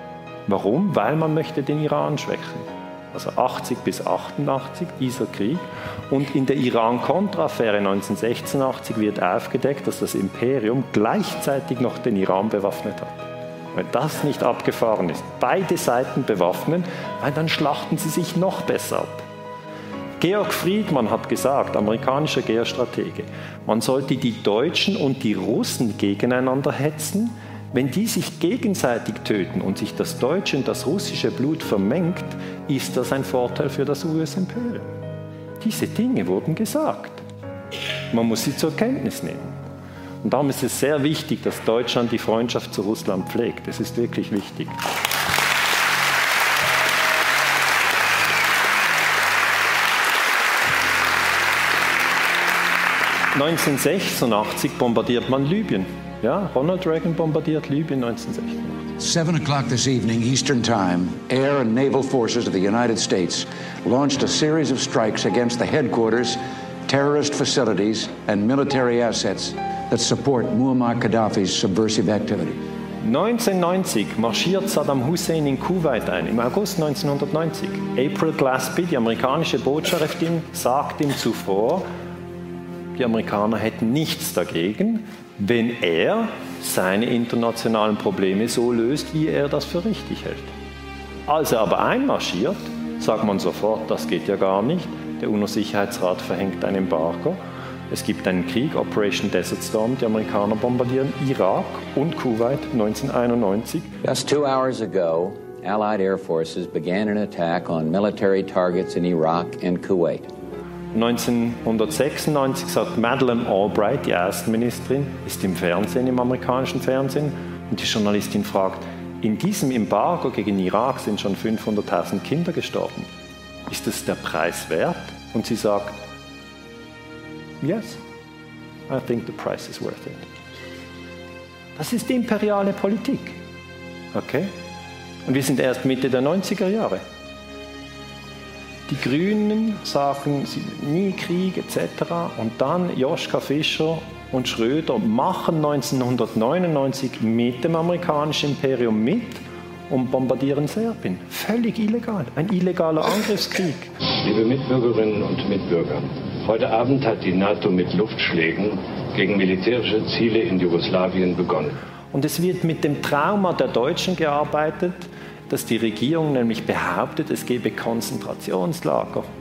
Warum? Weil man möchte den Iran schwächen. Also 80 bis 88 dieser Krieg. Und in der Iran-Contra-Affäre 1986 wird aufgedeckt, dass das Imperium gleichzeitig noch den Iran bewaffnet hat. Wenn das nicht abgefahren ist, beide Seiten bewaffnen, weil dann schlachten sie sich noch besser ab. Georg Friedmann hat gesagt, amerikanischer Geostratege, man sollte die Deutschen und die Russen gegeneinander hetzen. Wenn die sich gegenseitig töten und sich das deutsche und das russische Blut vermengt, ist das ein Vorteil für das US-Imperium. Diese Dinge wurden gesagt. Man muss sie zur Kenntnis nehmen. Und darum ist es sehr wichtig, dass Deutschland die Freundschaft zu Russland pflegt. Das ist wirklich wichtig. 1986 bombardiert man Libyen. Ja, Ronald Reagan bombardiert Libyen 1986. Seven o'clock this evening, Eastern Time, air and naval forces of the United States launched a series of strikes against the headquarters, terrorist facilities, and military assets that support Muammar Gaddafi's subversive activity. 1990 marschiert Saddam Hussein in Kuwait ein, im August 1990. April Glaspie, die amerikanische Botschaftin, sagt ihm zuvor, die Amerikaner hätten nichts dagegen, wenn er seine internationalen Probleme so löst, wie er das für richtig hält. Als er aber einmarschiert, sagt man sofort, das geht ja gar nicht. Der UNO-Sicherheitsrat verhängt ein Embargo. Es gibt einen Krieg, Operation Desert Storm. Die Amerikaner bombardieren Irak und Kuwait 1991. Just two hours ago, Allied air forces began an attack on military targets in Iraq and Kuwait. 1996 sagt Madeleine Albright, die Außenministerin, ist im Fernsehen, im amerikanischen Fernsehen, und die Journalistin fragt, in diesem Embargo gegen Irak sind schon 500.000 Kinder gestorben. Ist es der Preis wert? Und sie sagt, yes, I think the price is worth it. Das ist die imperiale Politik. Okay? Und wir sind erst Mitte der 90er Jahre. Die Grünen sagen nie Krieg etc. Und dann Joschka Fischer und Schröder machen 1999 mit dem amerikanischen Imperium mit und bombardieren Serbien. Völlig illegal. Ein illegaler Angriffskrieg. Liebe Mitbürgerinnen und Mitbürger, heute Abend hat die NATO mit Luftschlägen gegen militärische Ziele in Jugoslawien begonnen. Und es wird mit dem Trauma der Deutschen gearbeitet, dass die Regierung nämlich behauptet, es gebe Konzentrationslager